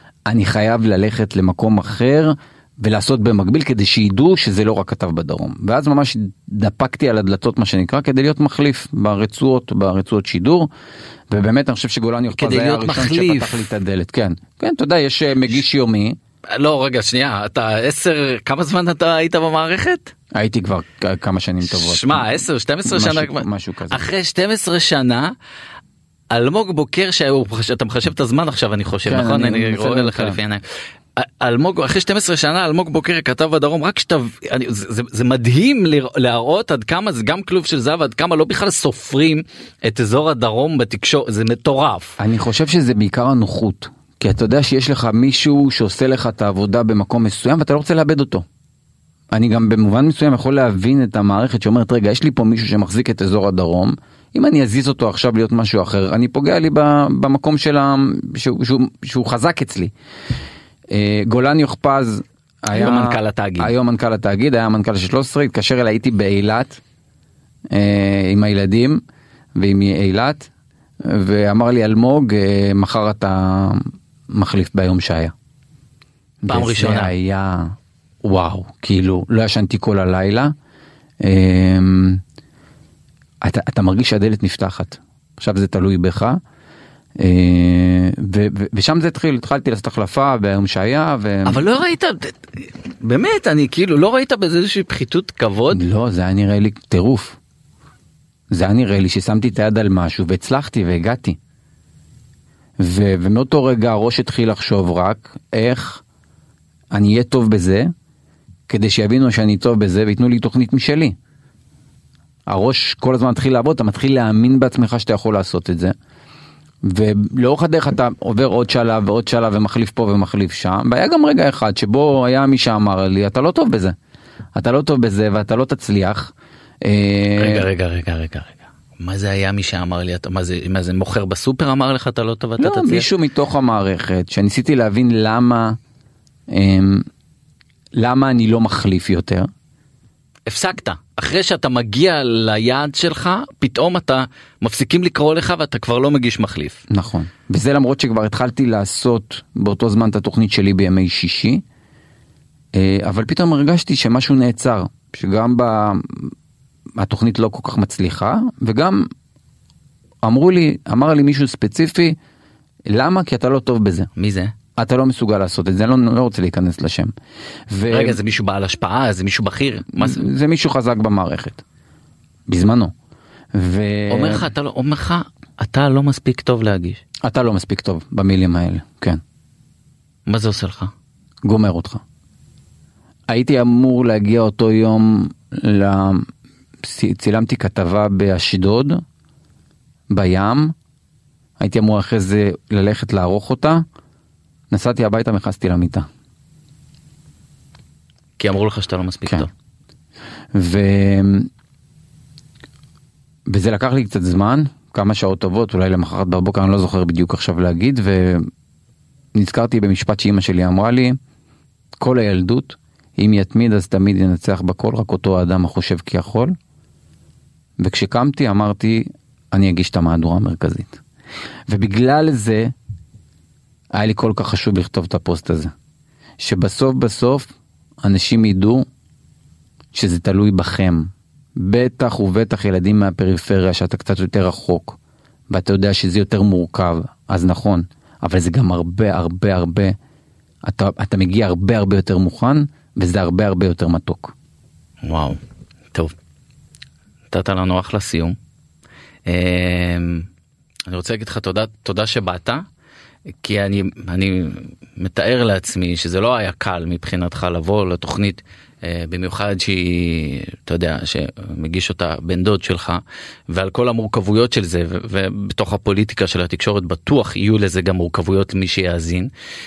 אני חייב ללכת למקום אחר ולעשות במקביל כדי שידעו שזה לא רק כתב בדרום. ואז ממש דפקתי על הדלתות מה שנקרא כדי להיות מחליף ברצועות, ברצועות שידור. ובאמת אני חושב שגולן יוחפז כדי היה הראשון מחליף. שפתח לי את הדלת. כן, כן, אתה יודע, יש אה, מגיש יומי. לא רגע שנייה אתה עשר כמה זמן אתה היית במערכת? הייתי כבר כמה שנים טובות. שמע 10 12 משהו- שנה כבר- משהו כזה. אחרי 12 שנה. אלמוג בוקר שהוא- שאתה מחשב את הזמן עכשיו אני חושב כן, נכון אני אני מצלם, רואה לך כן. לפי העיניים. אלמוג אחרי 12 שנה אלמוג בוקר כתב בדרום רק שאתה זה, זה, זה מדהים להראות עד כמה זה גם כלוב של זהב עד כמה לא בכלל סופרים את אזור הדרום בתקשורת זה מטורף. אני חושב שזה בעיקר הנוחות. כי אתה יודע שיש לך מישהו שעושה לך את העבודה במקום מסוים ואתה לא רוצה לאבד אותו. אני גם במובן מסוים יכול להבין את המערכת שאומרת רגע יש לי פה מישהו שמחזיק את אזור הדרום אם אני אזיז אותו עכשיו להיות משהו אחר אני פוגע לי במקום של ה... שהוא, שהוא, שהוא חזק אצלי. אה, גולן יוכפז היה מנכ"ל התאגיד. היום מנכ"ל התאגיד היה מנכ"ל של 13 התקשר אליי הייתי באילת אה, עם הילדים ועם אילת ואמר לי אלמוג אה, מחר אתה מחליף ביום שהיה. פעם ראשונה. היה וואו כאילו לא ישנתי כל הלילה. אמ, אתה, אתה מרגיש שהדלת נפתחת עכשיו זה תלוי בך. אה, ושם זה התחיל התחלתי לעשות החלפה ביום שהיה ו... אבל לא ראית באמת אני כאילו לא ראית בזה איזושהי פחיתות כבוד לא זה היה נראה לי טירוף. זה היה נראה לי ששמתי את היד על משהו והצלחתי והגעתי. ו- ומאותו רגע הראש התחיל לחשוב רק איך אני אהיה טוב בזה כדי שיבינו שאני טוב בזה וייתנו לי תוכנית משלי. הראש כל הזמן מתחיל לעבוד אתה מתחיל להאמין בעצמך שאתה יכול לעשות את זה. ולאורך הדרך אתה עובר עוד שלב ועוד שלב ומחליף פה ומחליף שם והיה גם רגע אחד שבו היה מי שאמר לי אתה לא טוב בזה. אתה לא טוב בזה ואתה לא תצליח. אה, רגע רגע רגע רגע רגע מה זה היה מי שאמר לי אתה מה זה מה זה מוכר בסופר אמר לך אתה לא טוב אתה לא, תצליח. מישהו מתוך המערכת שניסיתי להבין למה אמ, למה אני לא מחליף יותר. הפסקת אחרי שאתה מגיע ליעד שלך פתאום אתה מפסיקים לקרוא לך ואתה כבר לא מגיש מחליף. נכון. וזה למרות שכבר התחלתי לעשות באותו זמן את התוכנית שלי בימי שישי. אה, אבל פתאום הרגשתי שמשהו נעצר, שגם ב... התוכנית לא כל כך מצליחה, וגם אמרו לי, אמר לי מישהו ספציפי, למה? כי אתה לא טוב בזה. מי זה? אתה לא מסוגל לעשות את זה, אני לא, לא רוצה להיכנס לשם. ו... רגע זה מישהו בעל השפעה זה מישהו בכיר מה זה? זה מישהו חזק במערכת. בזמנו. ו... אומר לך אתה לא אומר לך אתה לא מספיק טוב להגיש. אתה לא מספיק טוב במילים האלה, כן. מה זה עושה לך? גומר אותך. הייתי אמור להגיע אותו יום. צילמתי כתבה באשדוד, בים, הייתי אמור אחרי זה ללכת לערוך אותה, נסעתי הביתה ונכנסתי למיטה. כי אמרו לך שאתה לא מספיק כן. טוב. ו... וזה לקח לי קצת זמן, כמה שעות טובות, אולי למחרת בבוקר, אני לא זוכר בדיוק עכשיו להגיד, ונזכרתי במשפט שאימא שלי אמרה לי, כל הילדות, אם יתמיד אז תמיד ינצח בכל, רק אותו האדם החושב כי יכול. וכשקמתי אמרתי, אני אגיש את המהדורה המרכזית. ובגלל זה, היה לי כל כך חשוב לכתוב את הפוסט הזה. שבסוף בסוף, אנשים ידעו שזה תלוי בכם. בטח ובטח ילדים מהפריפריה שאתה קצת יותר רחוק ואתה יודע שזה יותר מורכב אז נכון אבל זה גם הרבה הרבה הרבה אתה, אתה מגיע הרבה הרבה יותר מוכן וזה הרבה הרבה יותר מתוק. וואו, טוב. נתת לנו אחלה סיום. אמ, אני רוצה להגיד לך תודה, תודה שבאת, כי אני, אני מתאר לעצמי שזה לא היה קל מבחינתך לבוא לתוכנית, במיוחד שהיא, אתה יודע, שמגיש אותה בן דוד שלך, ועל כל המורכבויות של זה, ובתוך הפוליטיקה של התקשורת בטוח יהיו לזה גם מורכבויות מי שיאזין.